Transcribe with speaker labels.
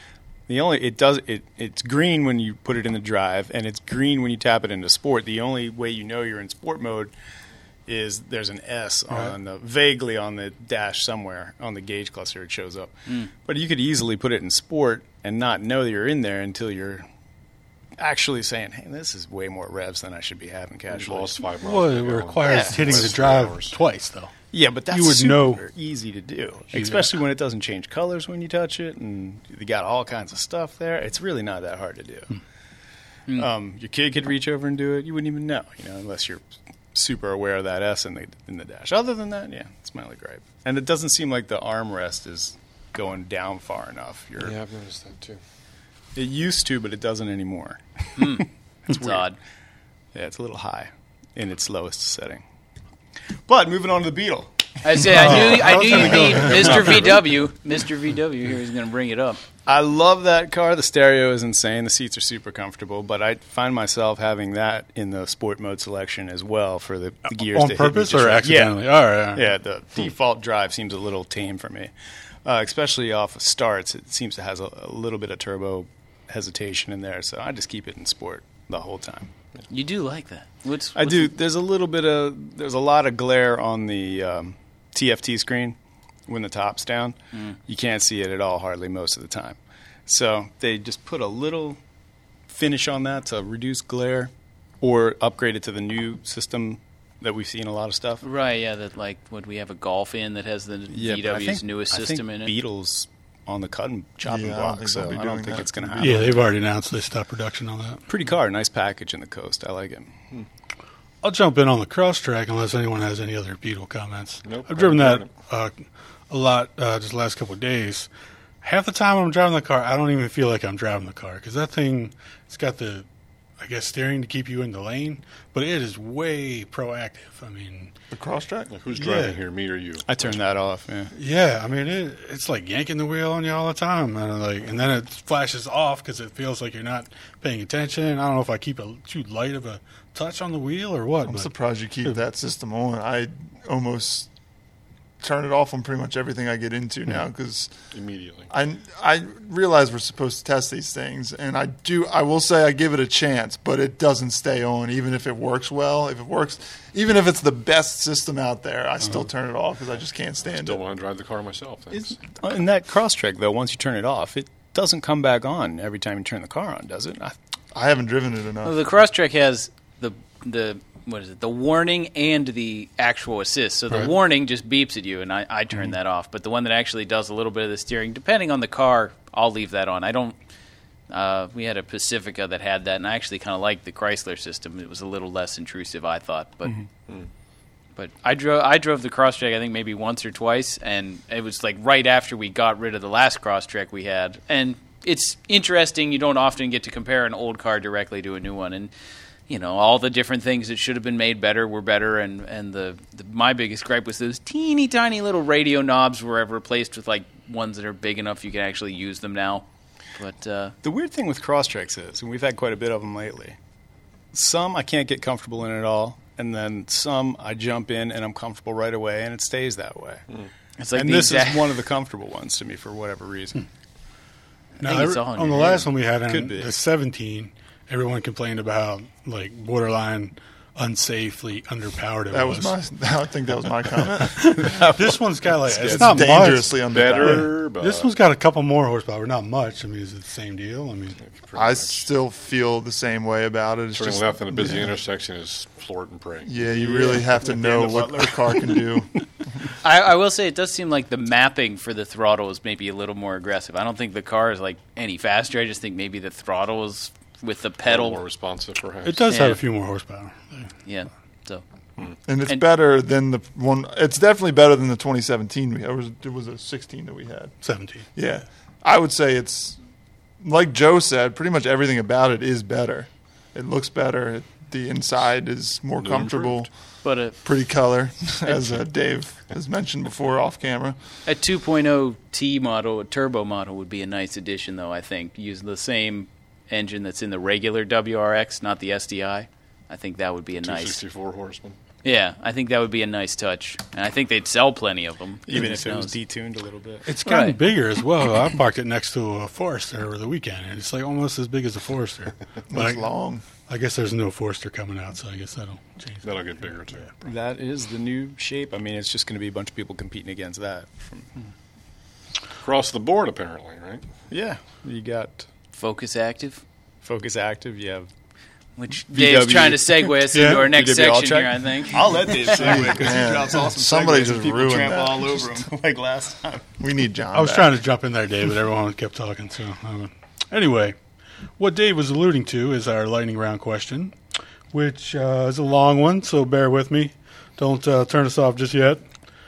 Speaker 1: the only it does it it's green when you put it in the drive, and it's green when you tap it into sport. The only way you know you're in sport mode is there's an S on the vaguely on the dash somewhere on the gauge cluster it shows up. But you could easily put it in sport and not know that you're in there until you're actually saying, "Hey, this is way more revs than I should be having casually."
Speaker 2: Lost five miles.
Speaker 3: Well,
Speaker 2: per
Speaker 3: it
Speaker 2: gallon.
Speaker 3: requires hitting the
Speaker 2: Less than
Speaker 3: drive
Speaker 2: hours.
Speaker 3: twice, though.
Speaker 1: Yeah, but that's
Speaker 3: You would
Speaker 1: super
Speaker 3: know.
Speaker 1: easy to do, especially when it doesn't change colors when you touch it, and you got all kinds of stuff there. It's really not that hard to do.
Speaker 3: Hmm.
Speaker 1: Um, your kid could reach over and do it; you wouldn't even know, you know, unless you're super aware of that S in the in the dash. Other than that, yeah, it's my only gripe. And it doesn't seem like the armrest is going down far enough. You're,
Speaker 2: Yeah, I've noticed that too.
Speaker 1: It used to, but it doesn't anymore.
Speaker 4: It's odd.
Speaker 1: Yeah, it's a little high in its lowest setting. But moving on to the Beetle.
Speaker 4: I say I knew I
Speaker 1: was
Speaker 4: knew
Speaker 1: gonna
Speaker 4: you
Speaker 1: go
Speaker 4: need Mr. VW. Mr. VW here is going to bring it up.
Speaker 1: I love that car. The stereo is insane. The seats are super comfortable, but I find myself having that in the sport mode selection as well for the, the gears.
Speaker 3: Uh, On
Speaker 1: to hit me
Speaker 3: purpose
Speaker 1: just
Speaker 3: or
Speaker 1: right.
Speaker 3: accidentally?
Speaker 1: Yeah,
Speaker 3: All right. all right.
Speaker 1: yeah the default drive seems a little tame for me, uh, especially off of starts. It seems to has a, a little bit of turbo hesitation in there, so I just keep it in sport the whole time.
Speaker 4: You do like that? What's,
Speaker 1: I
Speaker 4: what's-
Speaker 1: do. There's a little bit of there's a lot of glare on the um, TFT screen when the top's down. You can't see it at all hardly most of the time. So they just put a little finish on that to reduce glare, or upgrade it to the new system that we've seen a lot of stuff.
Speaker 4: Right? Yeah. That like would we have a Golf in that has the
Speaker 1: but I
Speaker 4: VW's
Speaker 1: think-
Speaker 4: newest
Speaker 1: I think
Speaker 4: system in it?
Speaker 1: Beatles on the cutting chopping
Speaker 5: Yeah, I don't
Speaker 1: block,
Speaker 5: think
Speaker 1: so
Speaker 5: they'll be
Speaker 1: I don't
Speaker 5: doing
Speaker 1: think
Speaker 5: that.
Speaker 1: it's going to happen.
Speaker 3: Yeah, they've already announced they stopped production on that.
Speaker 1: Pretty car, nice package in the coast. I like it.
Speaker 3: I'll jump in on the cross track unless anyone has any other Beetle comments.
Speaker 2: Nope,
Speaker 3: I've driven
Speaker 2: I
Speaker 3: that
Speaker 2: haven't
Speaker 3: uh, a lot uh, just the last couple of days. Half the time I'm driving the car, I don't even feel like I'm driving the car because that thing, it's got the, I guess, steering to keep you in the lane, but it is way proactive. I mean,
Speaker 5: The Crosstrack.
Speaker 2: Like, who's
Speaker 3: Yeah.
Speaker 2: driving here, me or you?
Speaker 1: I turned that off. Yeah.
Speaker 3: yeah, I mean, it, it's like yanking the wheel on you all the time, and I'm like, and then it flashes off because it feels like you're not paying attention. I don't know if I keep a too light of a touch on the wheel or what.
Speaker 5: I'm
Speaker 3: but-
Speaker 5: surprised you keep that system on. I almost turn it off on pretty much everything I get into now because
Speaker 2: immediately.
Speaker 5: I I realize we're supposed to test these things, and I do. I will say I give it a chance, but it doesn't stay on. Even if it works well, if it works, even if it's the best system out there, I still turn it off because I just can't stand
Speaker 2: Don't
Speaker 5: it.
Speaker 2: Uh-huh. want to drive the car myself. Thanks.
Speaker 1: And uh, that Crosstrek though, once you turn it off, it doesn't come back on every time you turn the car on, does it? I,
Speaker 5: I haven't driven it enough.
Speaker 4: Well, the Crosstrek has the the what is it? The warning and the actual assist. So the
Speaker 5: Right.
Speaker 4: warning just beeps at you, and I, I turn
Speaker 1: Mm-hmm.
Speaker 4: that off. But the one that actually does a little bit of the steering, depending on the car, I'll leave that on. I don't. Uh, we had a Pacifica that had that, and I actually kind of liked the Chrysler system. It was a little less intrusive, I thought, but.
Speaker 1: Mm-hmm.
Speaker 4: But I drove I drove the Crosstrek I think maybe once or twice, and it was like right after we got rid of the last Crosstrek we had, and it's interesting. You don't often get to compare an old car directly to a new one, and you know all the different things that should have been made better were better, and and the, the my biggest gripe was those teeny tiny little radio knobs were replaced with like ones that are big enough you can actually use them now. But uh,
Speaker 1: the weird thing with Crosstreks is, and we've had quite a bit of them lately. Some I can't get comfortable in at all, and then some I jump in and I'm comfortable right away, and it stays that way.
Speaker 4: Hmm. it's like
Speaker 1: and
Speaker 4: the
Speaker 1: this
Speaker 4: exact- Hmm.
Speaker 1: is one of the comfortable ones to me for whatever reason.
Speaker 3: No,
Speaker 4: think
Speaker 3: every-
Speaker 4: it's all in
Speaker 3: on the
Speaker 4: your
Speaker 3: last
Speaker 4: head.
Speaker 3: one we had
Speaker 1: Could
Speaker 3: on
Speaker 1: be.
Speaker 3: the 17, everyone complained about like borderline unsafely underpowered it
Speaker 5: that was my. I think that was my comment.
Speaker 3: This one's got like it's,
Speaker 5: it's
Speaker 3: not
Speaker 5: dangerously
Speaker 3: much.
Speaker 5: underpowered.
Speaker 2: Better, but
Speaker 3: This one's got a couple more horsepower, not much. I mean, is it the same deal? I mean,
Speaker 5: I still feel the same way about it. It's
Speaker 2: turning
Speaker 5: just
Speaker 2: left in a busy
Speaker 5: yeah.
Speaker 2: intersection is floored and praying.
Speaker 5: Yeah, you really have to know what the car can do.
Speaker 4: I, I will say it does seem like the mapping for the throttle is maybe a little more aggressive. I don't think the car is like any faster. I just think maybe the throttle is with the
Speaker 2: A little more
Speaker 4: pedal.
Speaker 2: responsive, perhaps.
Speaker 3: it does
Speaker 4: Yeah.
Speaker 3: have a few more horsepower.
Speaker 4: Yeah. So
Speaker 5: And it's
Speaker 4: And-
Speaker 5: better than the one. It's definitely better than the 2017 we had. It was, it was a 16 that we had.
Speaker 3: 17.
Speaker 5: Yeah, I would say it's like Joe said. Pretty much everything about it is better. It looks better. It, the inside is more comfortable.
Speaker 4: But a,
Speaker 5: Pretty color, as uh, Dave has mentioned before off camera.
Speaker 4: a 2.0 T model, a turbo model, would be a nice addition, though, I think. Use the same engine that's in the regular WRX, not the SDI. I think that would be a nice.
Speaker 2: 264 horsemen.
Speaker 4: Yeah, I think that would be a nice touch. And I think they'd sell plenty of them.
Speaker 1: Even
Speaker 4: Goodness
Speaker 1: if it was
Speaker 4: knows.
Speaker 1: detuned a little bit.
Speaker 3: It's gotten
Speaker 4: Right.
Speaker 3: bigger as well. I parked it next to a Forester over the weekend, and it's like almost as big as a Forester. But
Speaker 5: It's
Speaker 3: I,
Speaker 5: long.
Speaker 3: I guess there's no Forester coming out, so I guess that'll change.
Speaker 2: That'll get bigger too.
Speaker 1: That is the new shape. I mean, it's just going to be a bunch of people competing against that.
Speaker 4: Hmm.
Speaker 2: Across the board, apparently, right?
Speaker 1: Yeah, you got
Speaker 4: Focus Active,
Speaker 1: Focus Active. You have.
Speaker 4: which Dave's
Speaker 1: VW.
Speaker 4: trying to segue us into our next
Speaker 1: VW all
Speaker 4: section
Speaker 1: track.
Speaker 4: here, I think.
Speaker 1: I'll let Dave segue because
Speaker 5: Man.
Speaker 1: he drops awesome.
Speaker 5: Somebody
Speaker 1: segues
Speaker 5: just
Speaker 1: and people
Speaker 5: ruined
Speaker 1: trample
Speaker 5: that.
Speaker 1: all over him like last time.
Speaker 5: We need John.
Speaker 3: I was
Speaker 5: back.
Speaker 3: trying to jump in there, Dave, but everyone kept talking. So, um, anyway, what Dave was alluding to is our lightning round question, which uh, is a long one, so bear with me. Don't uh, turn us off just yet.